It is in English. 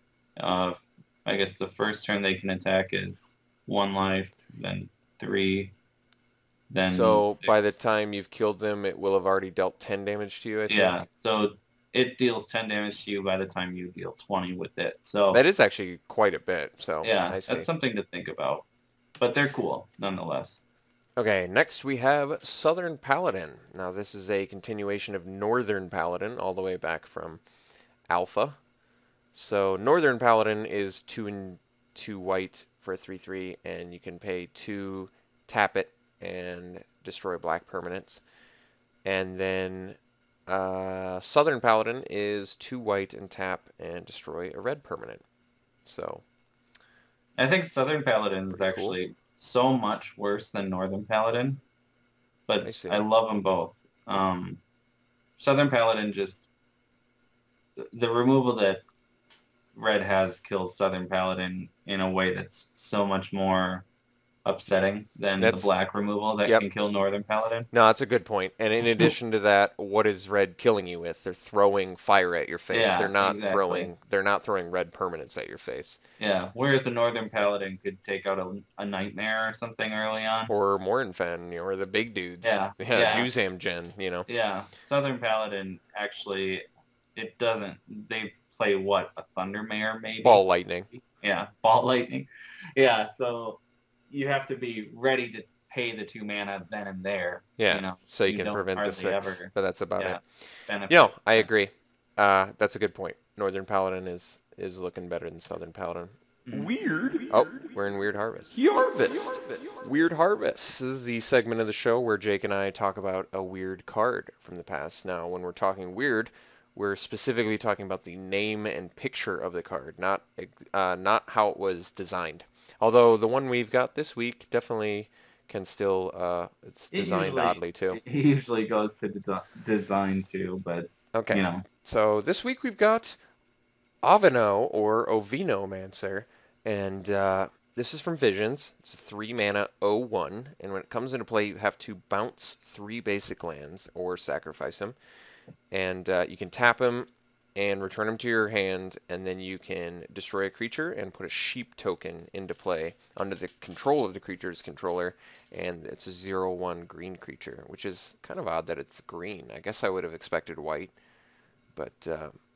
Uh, I guess the first turn they can attack is one life, then three, then so by the time you've killed them, it will have already dealt 10 damage to you, I think. yeah. So it deals 10 damage to you by the time you deal 20 with it. So That is actually quite a bit. So yeah, I see. that's something to think about. But they're cool nonetheless. Okay, next we have Southern Paladin. Now this is a continuation of Northern Paladin, all the way back from Alpha. So Northern Paladin is two and two white for a three three, and you can pay two, tap it, and destroy black permanents. And then uh, Southern Paladin is two white and tap and destroy a red permanent. So I think Southern Paladin is Pretty cool. actually so much worse than Northern Paladin, but I. I, love them both. Um, Southern Paladin just the removal that Red has kills Southern Paladin in a way that's so much more upsetting than That's- the black removal that Yep. can kill Northern Paladin. No, that's a good point. And in addition to that, what is red killing you with? They're throwing fire at your face. Yeah, they're not exactly. throwing they're not throwing red permanents at your face. Yeah, whereas the Northern Paladin could take out a, a nightmare or something early on. Or Morinfen, you know, or the big dudes. Yeah, Yeah, yeah. Juzam Djinn, you know. Yeah, Southern Paladin actually it doesn't. They play what a Thunder Thundermare maybe. Ball lightning. Yeah, ball lightning. Yeah, so you have to be ready to pay the two mana then and there. Yeah. you know, so you, you can prevent the six. ever- But that's about yeah, it. benefit. You know, I agree. Uh, that's a good point. Northern Paladin is is looking better than Southern Paladin. Weird. Oh, we're in Weird Harvest. Harvest. Weird Harvest. This is the segment of the show where Jake and I talk about a weird card from the past. Now, when we're talking weird, we're specifically talking about the name and picture of the card, not uh, not how it was designed. Although the one we've got this week definitely can still uh, it's It designed usually- oddly too. It usually goes to de- design too, but Okay. you know, So this week we've got Avino or Ovinomancer, and uh, this is from Visions. It's three mana 01, and when it comes into play, you have to bounce three basic lands or sacrifice them, and uh, you can tap them and return them to your hand, and then you can destroy a creature and put a sheep token into play under the control of the creature's controller, and it's a zero one green creature, which is kind of odd that it's green. I guess I would have expected white, but uh,